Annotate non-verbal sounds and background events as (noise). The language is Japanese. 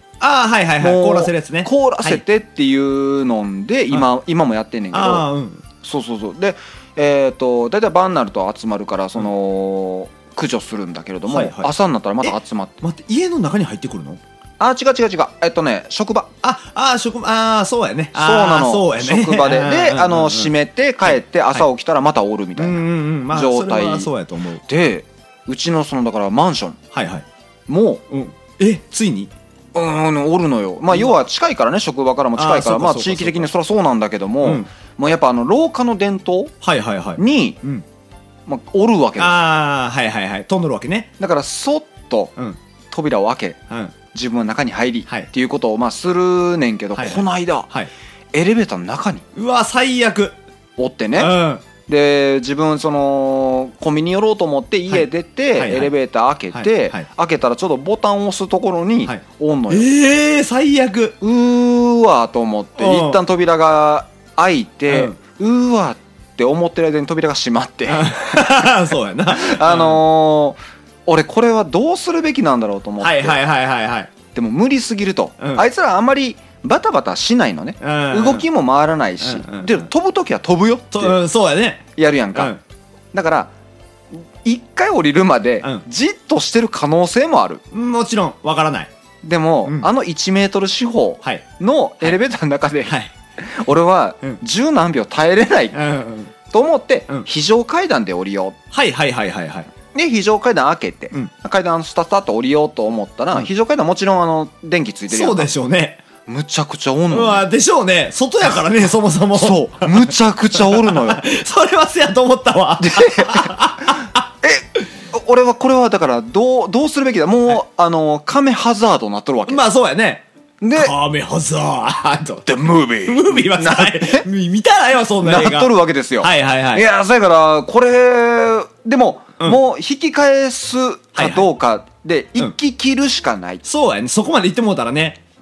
ああはいはいはいもう凍らせるやつね凍らせてっていうので、今今もやってんねんけどああうんそうそうそうでえっ、と大体晩になると集まるからその、駆除するんだけれども、はいはい朝になったらまた集まって待って家の中に入ってくるのあ違う違う違うえっとね職場ああー職場ああそうやねそうな (laughs) あーのそうやね職場でうんうんでうんあの閉めて帰って朝起きたらまたおるみうたいんな、うんうんまあ状態それはそうやと思うでうちのそのだからマンションはいはいもうんえついにうーんおるのよまあ要は近いからね職場からも近いからあーそうかまあそうか地域的にそりゃそうなんだけども、うんもうやっぱあの廊下の伝統はいはいはいに、うんまあ、おるわけですああはいはいはい飛んどるわけねだからそっとうんうん扉を開け自分は中に入り、はいっていうことをまあするねんけど、はいはいこの間はいエレベーターの中にうわ最悪おってうね、んで自分そのコンビニ寄ろうと思って家出て、はいはいはいエレベーター開けて、はいはい開けたらちょっとボタンを押すところにはいおんのよ、ええ最悪うーわーと思ってうん一旦扉が開いて、うーわーって思ってる間に扉が閉まって、 (laughs) そうやな (laughs) あのー俺これはどうするべきなんだろうと思って、はいはいはいはいはいでも無理すぎると、うんあいつらあんまりバタバタしないのね、うん動きも回らないし、うんうんうんで飛ぶ時は飛ぶよってとうんそうやねやるやんうか、んだから一回降りるまでうんじっとしてる可能性もあるもちろんわからないでも、うんあの1メートル四方はいのエレベーターの中で、はい俺はうん十何秒耐えれないうんと思って、うん非常階段で降りよはいはいはいはいはいうで非常階段開けて、うん階段スタスタっと降りようと思ったら、うん非常階段もちろんあの電気ついてるやんそうでしょうねむちゃくちゃおんうのよわでしょうね外やから (laughs) ねそもそもそうむちゃくちゃおるの (laughs) よそれはせやと思った (laughs) わお俺はこれはだからどうどうするべきだもう、あのカメハザードになっとるわけ、まあそうやね (laughs) でカメハザード The movie ムービーはさ見見たないわそんなな映画っとるわけですよ、はいはいはいいやそやからこれでも、うんもう引き返すかどうかでいはい一気切るしかない、そうやねそこまで行ってもうたらね